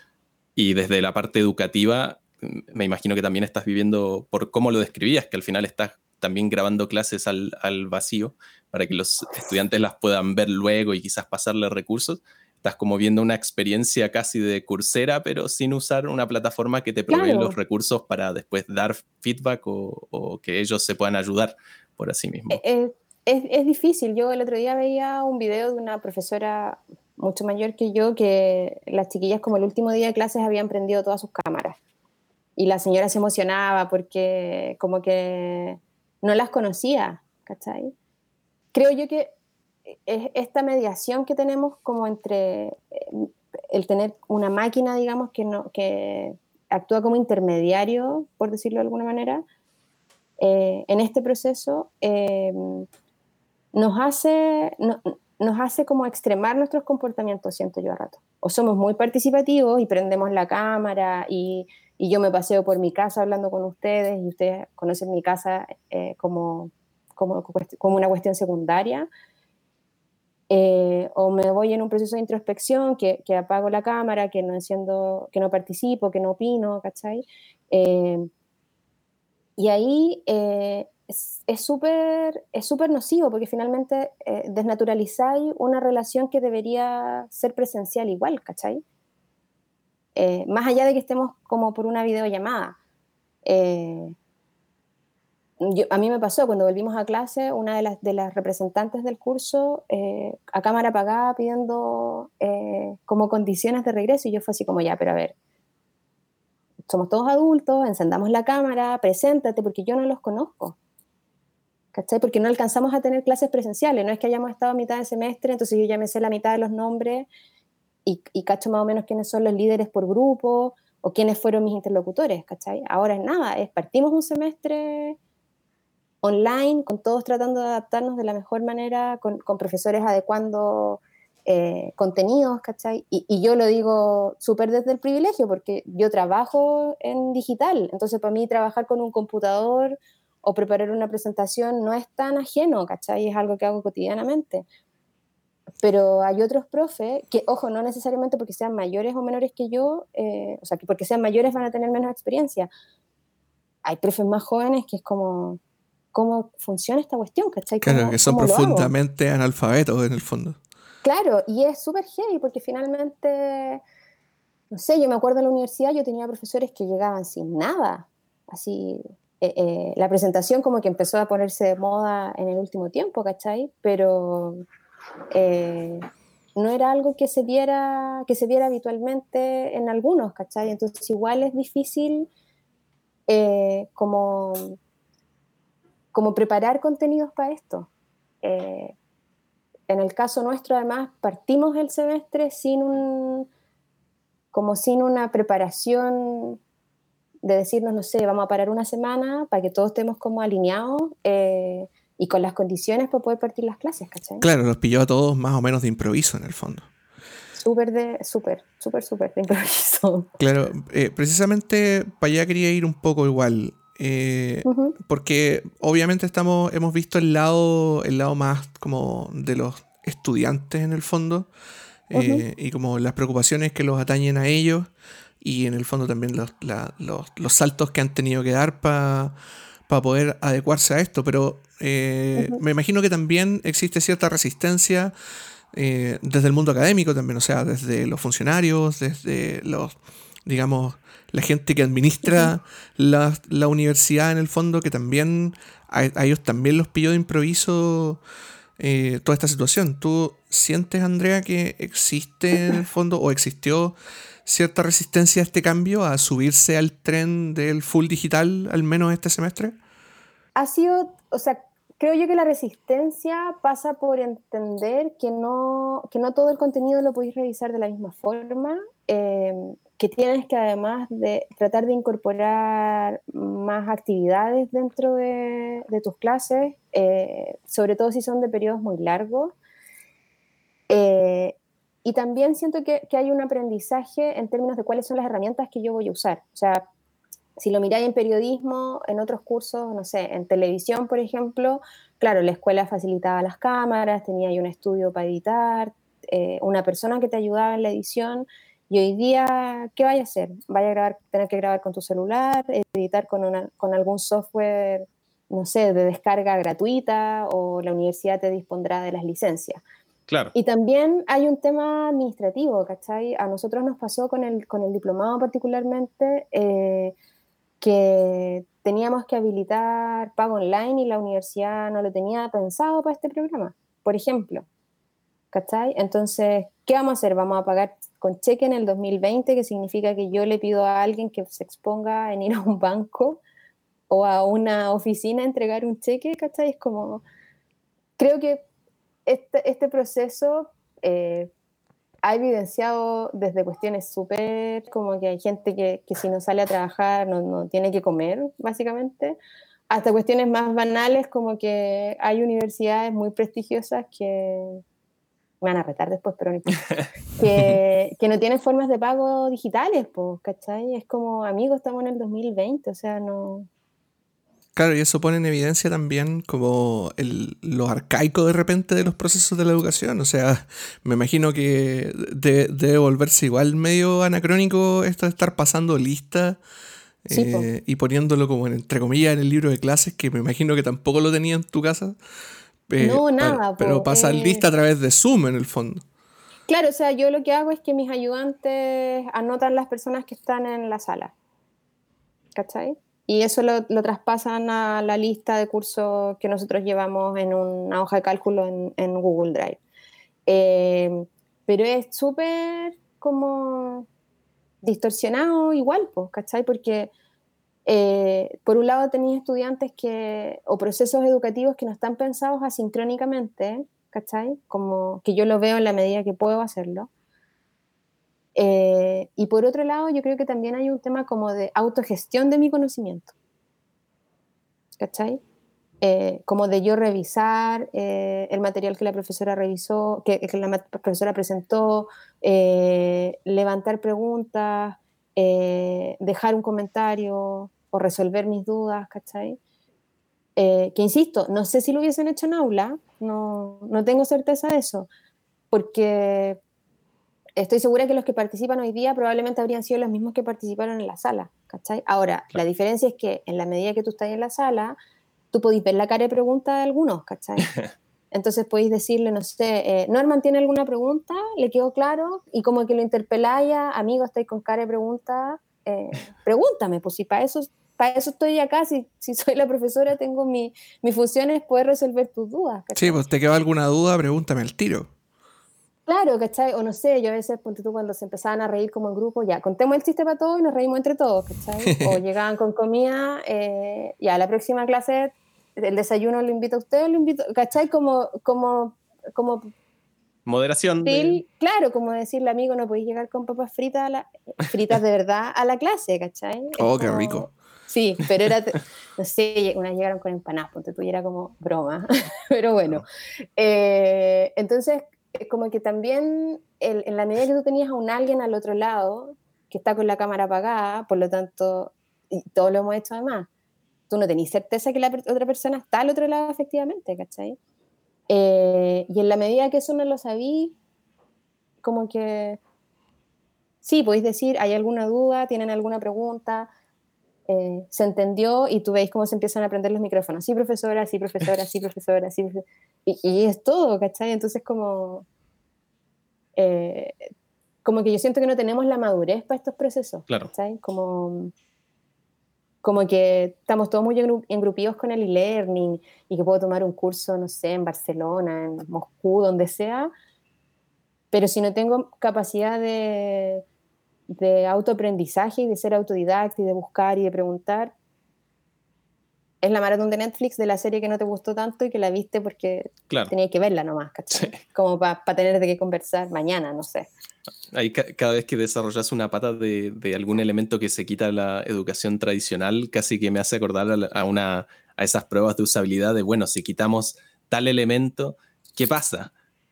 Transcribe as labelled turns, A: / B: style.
A: y desde la parte educativa me imagino que también estás viviendo por cómo lo describías, que al final estás también grabando clases al, al vacío para que los estudiantes las puedan ver luego y quizás pasarle recursos estás como viendo una experiencia casi de cursera, pero sin usar una plataforma que te provee los recursos para después dar feedback o, que ellos se puedan ayudar por así mismo.
B: Eh, eh, es, es, difícil. Yo el otro día veía un video de una profesora mucho mayor que yo, que las chiquillas como el último día de clases habían prendido todas sus cámaras. Y la señora se emocionaba porque como que no las conocía, ¿cachai? Creo yo que es esta mediación que tenemos como entre eh, el tener una máquina, digamos, que, no, que actúa como intermediario, por decirlo de alguna manera, eh, en este proceso, eh, nos, hace, nos hace como extremar nuestros comportamientos, siento yo a rato. O somos muy participativos y prendemos la cámara y, y yo me paseo por mi casa hablando con ustedes y ustedes conocen mi casa como, como, como una cuestión secundaria eh, o me voy en un proceso de introspección, que, que, apago la cámara, que no enciendo, que no participo, que no opino, ¿cachai? Eh, y ahí eh, es súper es súper nocivo porque finalmente desnaturalizáis una relación que debería ser presencial igual, ¿cachai? Más allá de que estemos como por una videollamada a mí me pasó cuando volvimos a clase, una de las, de las representantes del curso eh, a cámara apagada pidiendo eh, como condiciones de regreso y yo fue así como ya, pero a ver, somos todos adultos, encendamos la cámara, preséntate porque yo no los conozco. ¿Cachai? Porque no alcanzamos a tener clases presenciales, no es que hayamos estado a mitad de semestre, entonces yo ya me sé la mitad de los nombres y, y cacho más o menos quiénes son los líderes por grupo o quiénes fueron mis interlocutores, ¿cachai? Ahora es nada, es partimos un semestre online, con todos tratando de adaptarnos de la mejor manera, con, profesores adecuando eh, contenidos, ¿cachai? Y, yo lo digo súper desde el privilegio, porque yo trabajo en digital, entonces para mí trabajar con un computador o preparar una presentación no es tan ajeno, ¿cachai? Es algo que hago cotidianamente. Pero hay otros profes que, ojo, no necesariamente porque sean mayores o menores que yo, eh, o sea, que porque sean mayores van a tener menos experiencia. Hay profes más jóvenes que es como, cómo funciona esta cuestión, ¿cachai?
C: Claro, que son profundamente analfabetos en el fondo.
B: Claro, y es súper heavy porque finalmente, no sé, yo me acuerdo en la universidad, yo tenía profesores que llegaban sin nada, así, eh, eh, la presentación como que empezó a ponerse de moda en el último tiempo, ¿cachai? Pero eh, no era algo que se viera, que se viera habitualmente en algunos, ¿cachai? Entonces igual es difícil como como preparar contenidos para esto. Eh, en el caso nuestro, además, partimos el semestre sin un, como sin una preparación de decirnos, no sé, vamos a parar una semana para que todos estemos como alineados eh, y con las condiciones para poder partir las clases, ¿cachai?
C: Claro, los pilló a todos más o menos de improviso en el fondo.
B: Súper de, súper, súper, súper de improviso.
C: Claro, eh, precisamente para allá quería ir un poco igual. Eh, porque obviamente estamos, hemos visto el lado, el lado más como de los estudiantes en el fondo eh, y como las preocupaciones que los atañen a ellos y en el fondo también los, los, saltos que han tenido que dar para poder adecuarse a esto. Pero eh, me imagino que también existe cierta resistencia desde el mundo académico también, o sea, desde los funcionarios, desde los, digamos, la gente que administra la, universidad en el fondo, que también a, ellos también los pilló de improviso eh, toda esta situación. ¿Tú sientes, Andrea, que existe en el fondo o existió cierta resistencia a este cambio, a subirse al tren del full digital, al menos este semestre?
B: Ha sido, o sea, creo yo que la resistencia pasa por entender que no, que no todo el contenido lo podéis revisar de la misma forma. Eh, que tienes que además de tratar de incorporar más actividades dentro de, tus clases, eh, sobre todo si son de periodos muy largos. Eh, y también siento que, hay un aprendizaje en términos de cuáles son las herramientas que yo voy a usar. O sea, si lo miráis en periodismo, en otros cursos, no sé, en televisión, por ejemplo, claro, la escuela facilitaba las cámaras, tenía un estudio para editar, eh, una persona que te ayudaba en la edición, y hoy día, ¿qué vaya a hacer? Vaya a grabar, tener que grabar con tu celular, editar con algún software, no sé, de descarga gratuita, o la universidad te dispondrá de las licencias.
A: Claro.
B: Y también hay un tema administrativo, ¿cachai? A nosotros nos pasó con el, con el diplomado particularmente, eh, que teníamos que habilitar pago online y la universidad no lo tenía pensado para este programa, por ejemplo. ¿Cachai? Entonces, ¿qué vamos a hacer? Vamos a pagar con cheque en el 2020, que significa que yo le pido a alguien que se exponga en ir a un banco o a una oficina a entregar un cheque, ¿cachai? Es como, creo que este, este proceso eh, ha evidenciado desde cuestiones súper como que hay gente que, que, si no sale a trabajar no, no, tiene que comer, básicamente, hasta cuestiones más banales como que hay universidades muy prestigiosas que me van a retar después, pero no que, que, no tienen formas de pago digitales, pues, ¿cachai? Es como, amigos, estamos en el 2020, o sea, no...
C: Claro, y eso pone en evidencia también como el, lo arcaico de repente de los procesos de la educación. O sea, me imagino que de, debe volverse igual medio anacrónico esto de estar pasando lista
B: Sí,
C: eh, y poniéndolo como en- entre comillas en el libro de clases, que me imagino que tampoco lo tenía en tu casa. Eh,
B: No, nada,
C: Pero
B: po,
C: pasar
B: eh.
C: lista a través de Zoom en el fondo.
B: Claro, o sea, yo lo que hago es que mis ayudantes anotan las personas que están en la sala. ¿Cachai? Y eso lo, traspasan a la lista de cursos que nosotros llevamos en una hoja de cálculo en, Google Drive. Eh, pero es súper como distorsionado igual, pues, ¿cachai? Porque eh, por un lado tenéis estudiantes que, o procesos educativos que no están pensados asincrónicamente, ¿cachai? Como que yo lo veo en la medida que puedo hacerlo. Eh, y por otro lado, yo creo que también hay un tema como de autogestión de mi conocimiento, ¿cachai? Eh, como de yo revisar eh, el material que la profesora revisó, que, que la profesora presentó, eh, levantar preguntas, eh, dejar un comentario o resolver mis dudas, ¿cachai? Eh, que insisto, no sé si lo hubiesen hecho en aula, no, no tengo certeza de eso, porque estoy segura que los que participan hoy día probablemente habrían sido los mismos que participaron en la sala, ¿cachai? Ahora, la diferencia es que en la medida que tú estás en la sala, tú podéis ver la cara de pregunta de algunos, ¿cachai? Entonces podéis decirle, no sé, eh, Norman tiene alguna pregunta, le quedó claro, y como que lo interpeláis, amigo, estáis con cara de pregunta, eh, pregúntame, pues si para eso, para eso estoy acá, si, si soy la profesora, tengo mi, mi función es poder resolver tus dudas. ¿cachai?
C: Sí, pues te queda alguna duda, pregúntame al tiro.
B: Claro, ¿cachai? O no sé, yo a veces, ponte tú, cuando se empezaban a reír como en grupo, ya, contemos el chiste para todos y nos reímos entre todos, ¿cachai? O llegaban con comida, eh, ya, la próxima clase, el desayuno lo invito a usted, lo invito, ¿cachai? Como, como, como,
A: Moderación. de-
B: claro, como decirle, amigo, no podéis llegar con papas fritas, a la- fritas de verdad a la clase, ¿cachai?
C: Oh, qué rico.
B: Sí, pero era, no sé, unas llegaron con empanadas, ponte tú, y era como broma, pero bueno. Eh, entonces, es como que también el- en la medida que tú tenías a un alguien al otro lado, que está con la cámara apagada, por lo tanto, y todos lo hemos hecho además, tú no tenés certeza que la otra persona está al otro lado efectivamente, ¿cachai? Eh, y en la medida que eso no lo sabí, como que sí, podéis decir, hay alguna duda, tienen alguna pregunta, eh, se entendió y tú veis cómo se empiezan a prender los micrófonos. Sí, profesora, sí, profesora, sí, profesora, sí. profe-". Y, y es todo, ¿cachai? Entonces como... eh, como que yo siento que no tenemos la madurez para estos procesos,
A: Claro.
B: ¿cachai? Como, como que estamos todos muy engru- engrupidos con el e-learning y que puedo tomar un curso, no sé, en Barcelona, en Moscú, donde sea, pero si no tengo capacidad de, de autoaprendizaje y de ser autodidacta y de buscar y de preguntar, es la maratón de Netflix de la serie que no te gustó tanto y que la viste porque
A: Claro.
B: tenías que verla nomás, ¿cachai?
A: Sí.
B: Como para tener de qué conversar mañana, no sé.
A: Ahí ca- cada vez que desarrollas una pata de, de algún elemento que se quita la educación tradicional, casi que me hace acordar a, la- a una, a esas pruebas de usabilidad de, bueno, si quitamos tal elemento, ¿qué pasa?